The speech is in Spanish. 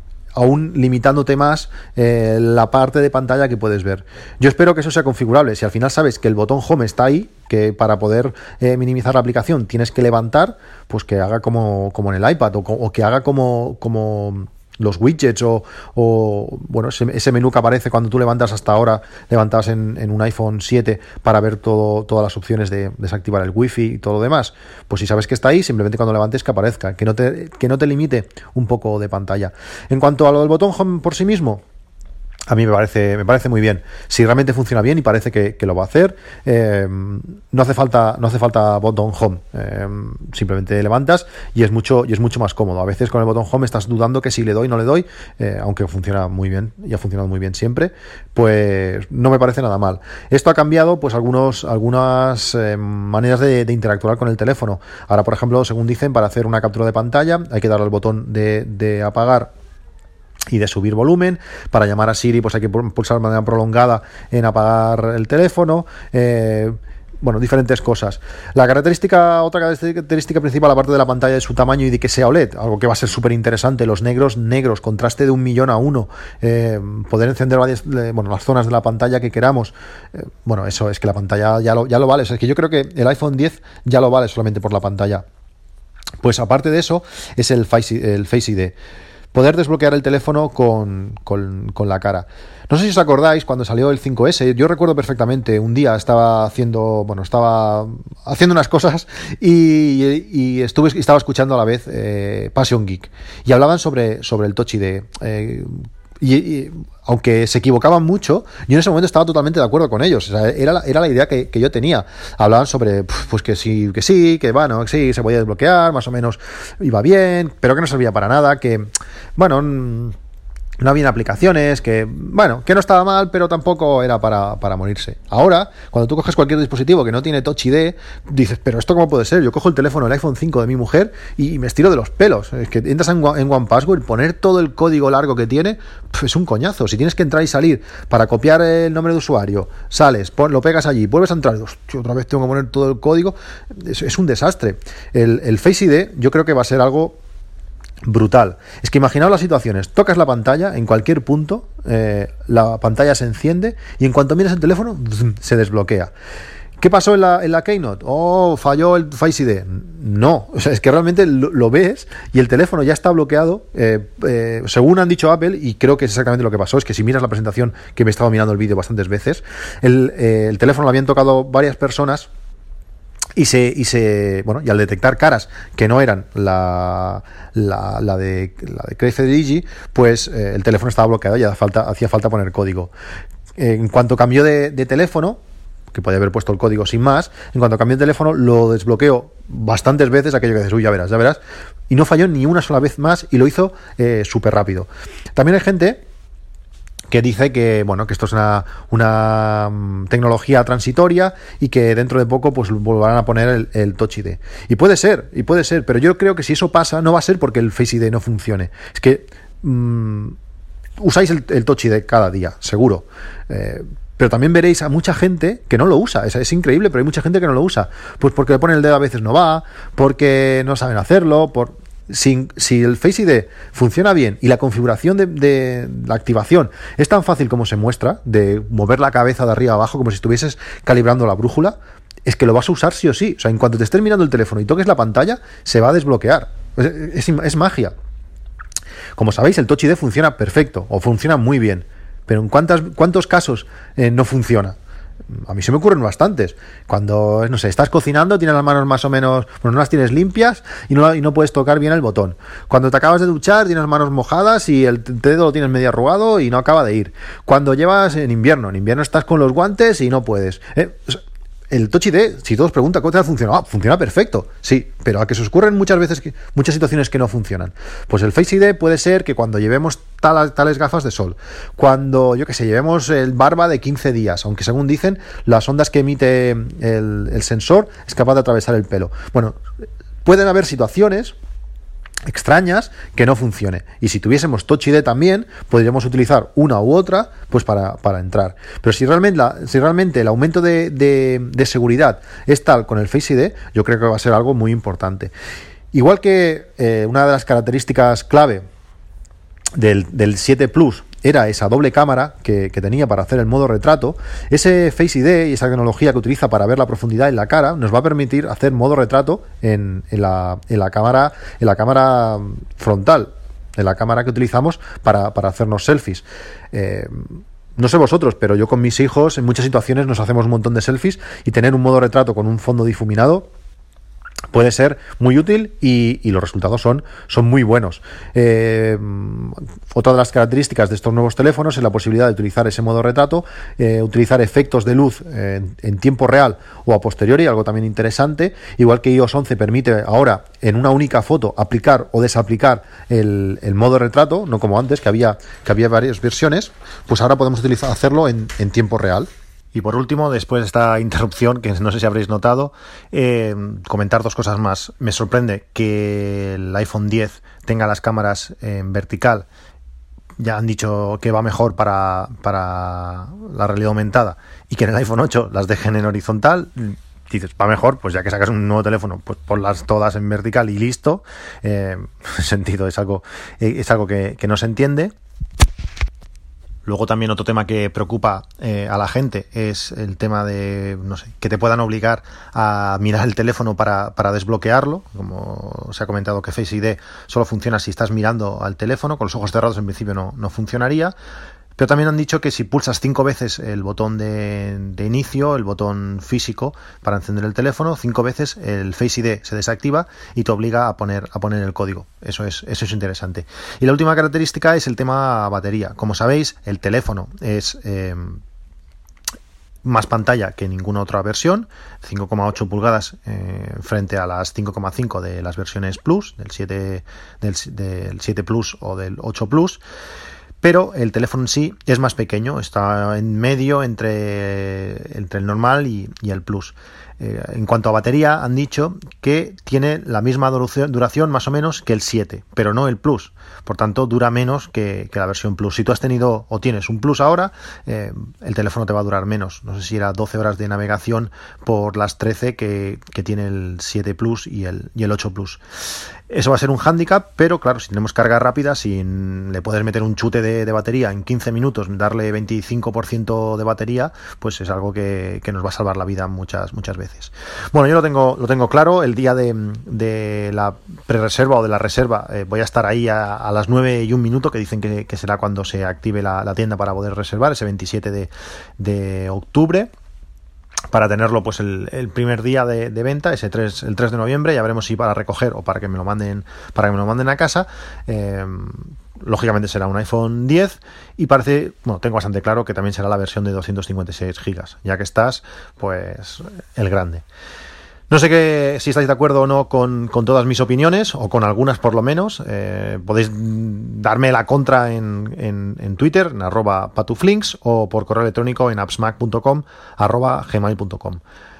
aún limitándote más eh, la parte de pantalla que puedes ver. Yo espero que eso sea configurable. Si al final sabes que el botón Home está ahí, que para poder eh, minimizar la aplicación tienes que levantar, pues que haga como, como en el iPad o, o que haga como, como los widgets o, bueno, ese, menú que aparece cuando tú levantas hasta ahora, levantas en, un iPhone 7 para ver todo, todas las opciones de desactivar el wifi y todo lo demás, pues si sabes que está ahí, simplemente cuando levantes que aparezca, que no te, que no te limite un poco de pantalla. En cuanto a lo del botón home por sí mismo, a mí me parece, me parece muy bien. Si realmente funciona bien y parece que, lo va a hacer, eh, no hace falta, botón home. Eh, simplemente levantas y es mucho, y es mucho más cómodo. A veces con el botón home estás dudando que si le doy, no le doy, eh, aunque funciona muy bien y ha funcionado muy bien siempre, pues no me parece nada mal. Esto ha cambiado, pues algunos, algunas maneras de, interactuar con el teléfono. Ahora, por ejemplo, según dicen, para hacer una captura de pantalla hay que darle al botón de apagar y de subir volumen. Para llamar a Siri, pues hay que pulsar de manera prolongada en apagar el teléfono. Eh, bueno, diferentes cosas. La característica, otra característica principal, aparte de la pantalla, de su tamaño y de que sea OLED, algo que va a ser súper interesante. Los negros, negros, contraste de un millón a uno. Eh, poder encender varias, bueno, las zonas de la pantalla que queramos. Eh, bueno, eso es que la pantalla ya lo, ya lo vale. es que yo creo que el iPhone 10 ya lo vale solamente por la pantalla. Pues aparte de eso, es el Face, el Face ID poder desbloquear el teléfono con, la cara. No sé si os acordáis cuando salió el 5S, yo recuerdo perfectamente, un día estaba haciendo, bueno, estaba haciendo unas cosas y, estuve, estaba escuchando a la vez eh, Passion Geek y hablaban sobre, sobre el Touch ID. Eh, y, aunque se equivocaban mucho, yo en ese momento estaba totalmente de acuerdo con ellos. era, la, era la idea que, yo tenía. Hablaban sobre, pues que sí, que sí, que bueno, que sí, se podía desbloquear, más o menos iba bien, pero que no servía para nada, que, bueno, no había aplicaciones, que, bueno, que no estaba mal, pero tampoco era para, para, morirse. Ahora, cuando tú coges cualquier dispositivo que no tiene Touch ID, dices, pero ¿esto cómo puede ser? Yo cojo el teléfono, el iPhone 5 de mi mujer y, me estiro de los pelos. Es que entras en, en One Password, poner todo el código largo que tiene, es un coñazo. Si tienes que entrar y salir para copiar el nombre de usuario, sales, lo pegas allí, vuelves a entrar, otra vez tengo que poner todo el código, es, es un desastre. El, el Face ID yo creo que va a ser algo brutal. Es que imaginaos las situaciones, tocas la pantalla en cualquier punto, eh, la pantalla se enciende y en cuanto miras el teléfono se desbloquea. ¿Qué pasó en la, en la Keynote? Oh, falló el Face ID. No, es que realmente lo, ves y el teléfono ya está bloqueado, eh, eh, según han dicho Apple, y creo que es exactamente lo que pasó, es que si miras la presentación, que me he estado mirando el vídeo bastantes veces, el, el teléfono lo habían tocado varias personas y se, y se bueno y al detectar caras que no eran la, la, la de la de Craig pues eh, el teléfono estaba bloqueado y hacía falta, poner código en cuanto cambió de, teléfono que podía haber puesto el código sin más, en cuanto cambió de teléfono lo desbloqueó bastantes veces, aquello que dices, uy, ya verás, ya verás, y no falló ni una sola vez más y lo hizo eh, súper rápido. También hay gente que dice que bueno que esto es una, una mm, tecnología transitoria y que dentro de poco pues volverán a poner el, el, Touch ID. Y puede ser, y puede ser, pero yo creo que si eso pasa no va a ser porque el Face ID no funcione. Es que mm, usáis el, el, Touch ID cada día, seguro. Eh, pero también veréis a mucha gente que no lo usa. Es, es, increíble, pero hay mucha gente que no lo usa. Pues porque le ponen el dedo a veces no va, porque no saben hacerlo, por si, el Face ID funciona bien y la configuración de, la activación es tan fácil como se muestra, de mover la cabeza de arriba a abajo como si estuvieses calibrando la brújula, es que lo vas a usar sí o sí. O sea, en cuanto te estés mirando el teléfono y toques la pantalla, se va a desbloquear. Es, magia. Como sabéis, el Touch ID funciona perfecto o funciona muy bien. pero ¿en cuántos casos eh, no funciona? A mí se me ocurren bastantes. Cuando, no sé, estás cocinando, tienes las manos más o menos, bueno, no las tienes limpias y no, y no puedes tocar bien el botón. Cuando te acabas de duchar, tienes las manos mojadas y el dedo lo tienes medio arrugado y no acaba de ir. Cuando llevas en invierno, en invierno estás con los guantes y no puedes. ¿eh? El Touch si todos preguntan cómo te ha funcionado, ah, funciona perfecto, sí, pero a que se os ocurren muchas veces muchas situaciones que no funcionan. Pues el Face ID puede ser que cuando llevemos tales gafas de sol, cuando, yo que sé, llevemos el barba de 15 días, aunque según dicen, las ondas que emite el, el sensor es capaz de atravesar el pelo. Bueno, pueden haber situaciones extrañas que no funcione. Y si tuviésemos Touch ID también, podríamos utilizar una u otra pues para, entrar. Pero si realmente, si realmente el aumento de, de, seguridad es tal con el Face ID, yo creo que va a ser algo muy importante. Igual que eh, una de las características clave del, del 7 Plus era esa doble cámara que, tenía para hacer el modo retrato, ese Face ID y esa tecnología que utiliza para ver la profundidad en la cara nos va a permitir hacer modo retrato en, la, cámara, en la cámara frontal, en la cámara que utilizamos para, hacernos selfies. Eh, no sé vosotros, pero yo con mis hijos en muchas situaciones nos hacemos un montón de selfies y tener un modo retrato con un fondo difuminado puede ser muy útil y, los resultados son, son muy buenos. Eh, otra de las características de estos nuevos teléfonos es la posibilidad de utilizar ese modo retrato, eh, utilizar efectos de luz en, tiempo real o a posteriori, algo también interesante, igual que iOS 11 permite ahora en una única foto aplicar o desaplicar el, modo retrato, no como antes que había, que había varias versiones, pues ahora podemos utilizar, hacerlo en tiempo real. Y por último, después de esta interrupción, que no sé si habréis notado, eh, comentar dos cosas más. Me sorprende que el iPhone 10 tenga las cámaras en vertical. Ya han dicho que va mejor para, la realidad aumentada y que en el iPhone 8 las dejen en horizontal dices, va mejor, pues ya que sacas un nuevo teléfono, pues ponlas todas en vertical y listo. Eh, sentido es algo, es algo que, que no se entiende. Luego también otro tema que preocupa eh, a la gente es el tema de, no sé, que te puedan obligar a mirar el teléfono para, para desbloquearlo. Como se ha comentado que Face ID solo funciona si estás mirando al teléfono, con los ojos cerrados en principio no, no funcionaría. Pero también han dicho que si pulsas cinco veces el botón de, inicio, el botón físico para encender el teléfono, cinco veces el Face ID se desactiva y te obliga a poner, a poner el código. Eso es, eso es interesante. Y la última característica es el tema batería. Como sabéis, el teléfono es eh, más pantalla que ninguna otra versión, 5,8 pulgadas eh, frente a las 5,5 de las versiones Plus, del 7, del, del 7 Plus o del 8 Plus pero el teléfono en sí es más pequeño, está en medio entre, entre el normal y, el Plus. Eh, en cuanto a batería, han dicho que tiene la misma duración, más o menos que el 7, pero no el Plus. Por tanto, dura menos que, la versión Plus. Si tú has tenido o tienes un Plus ahora, eh, el teléfono te va a durar menos. No sé si era 12 horas de navegación por las 13 que, tiene el 7 Plus y el, y el 8 Plus. Eso va a ser un hándicap, pero claro, si tenemos carga rápida, si le puedes meter un chute de, batería en 15 minutos, darle 25% de batería, pues es algo que, nos va a salvar la vida muchas, muchas veces. Bueno, yo lo tengo, lo tengo claro, el día de, la pre-reserva o de la reserva eh, voy a estar ahí a, las 9 y un minuto, que dicen que, será cuando se active la, tienda para poder reservar, ese 27 de, de octubre para tenerlo pues el, primer día de, venta, ese 3, el 3 de noviembre, ya veremos si para recoger o para que me lo manden, para que me lo manden a casa. Em, lógicamente será un iPhone 10 y parece, bueno, tengo bastante claro que también será la versión de 256 gigas, ya que estás, pues el grande. No sé que, si estáis de acuerdo o no con, todas mis opiniones, o con algunas por lo menos. Eh, podéis darme la contra en, en, Twitter, en arroba patuflinks, o por correo electrónico en appsmac.com, arroba gmail.com.